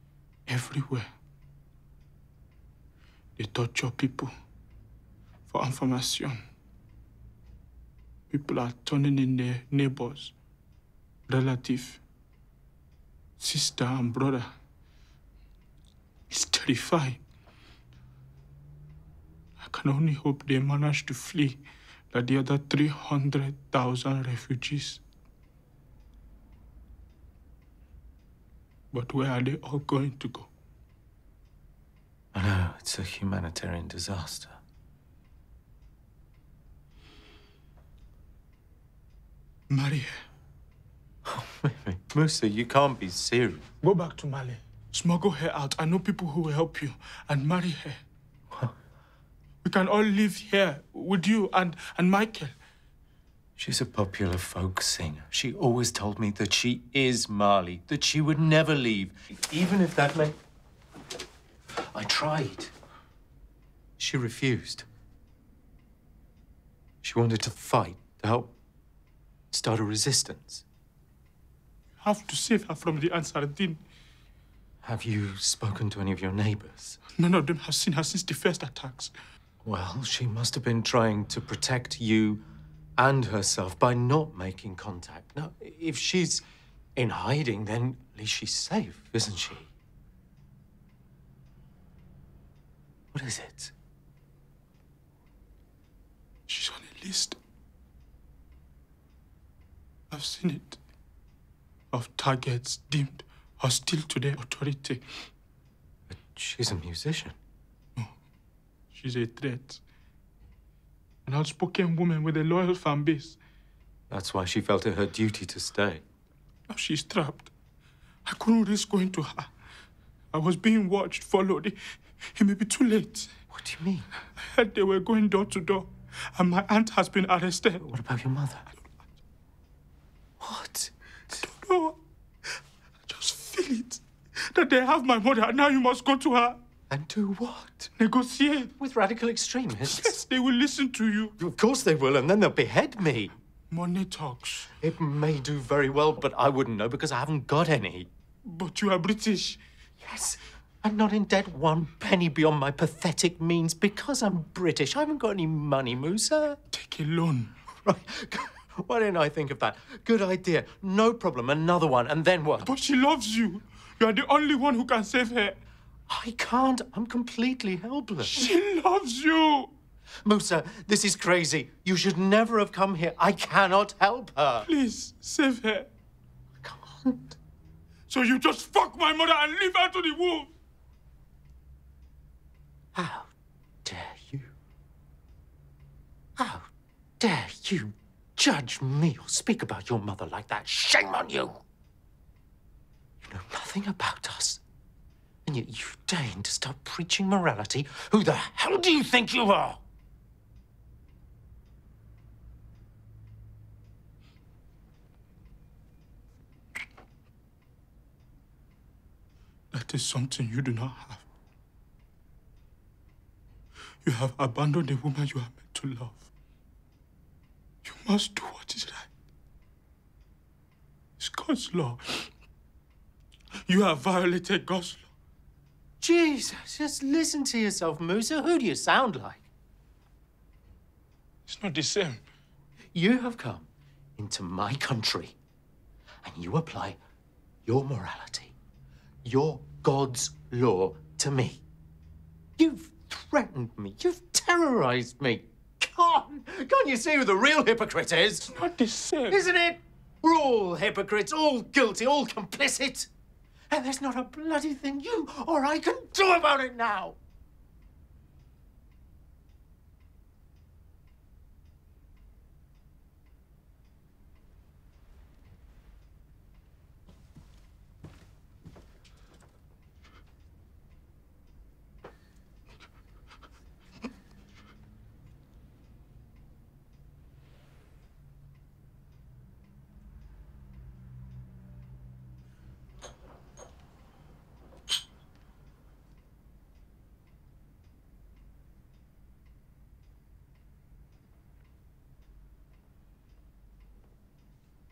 everywhere. They torture people for information. People are turning in their neighbors, relatives, sister and brother. It's terrifying. I can only hope they manage to flee like the other 300,000 refugees. But where are they all going to go? I know, it's a humanitarian disaster. Her. Oh, Mimi, Musa, you can't be serious. Go back to Mali. Smuggle her out. I know people who will help you. And marry her. We can all live here with you and, and Michael. She's a popular folk singer. She always told me that she is Mali, that she would never leave, even if that meant. I tried. She refused. She wanted to fight, to help start a resistance. You have to save her from the Ansar Dine. Have you spoken to any of your neighbors? None of them have seen her since the first attacks. Well, she must have been trying to protect you and herself by not making contact. Now, if she's in hiding, then at least she's safe, isn't she? What is it? She's on a list. I've seen it. Of targets deemed hostile to their authority. But she's a musician. No, She's a threat. An outspoken woman with a loyal fan base. That's why she felt it her duty to stay. Now she's trapped. I couldn't risk going to her. I was being watched, followed. It, it may be too late. What do you mean? I heard they were going door to door, and my aunt has been arrested. What about your mother? What? I don't know. I just feel it. That they have my mother, and now you must go to her. And do what? Negotiate. With radical extremists? Yes, they will listen to you. Of course they will, and then they'll behead me. Money talks. It may do very well, but I wouldn't know because I haven't got any. But you are British. Yes, I'm not in debt one penny beyond my pathetic means because I'm British. I haven't got any money, Musa. Take a loan. Right. Why didn't I think of that? Good idea. No problem. Another one. And then what? But she loves you. You are the only one who can save her. I can't. I'm completely helpless. She loves you. Musa, this is crazy. You should never have come here. I cannot help her. Please, save her. I can't. So you just fuck my mother and leave her to the wolves. How dare you? How dare you judge me or speak about your mother like that? Shame on you! You know nothing about us. And yet you deign to start preaching morality. Who the hell do you think you are? That is something you do not have. You have abandoned the woman you are meant to love. You must do what is right. It's God's law. You have violated God's law. Jesus, just listen to yourself, Musa. Who do you sound like? It's not the same. You have come into my country and you apply your morality, your God's law to me. You've threatened me. You've terrorized me. Can't, can't you see who the real hypocrite is? It's not the. Isn't it? We're all hypocrites, all guilty, all complicit. And there's not a bloody thing you or I can do about it now.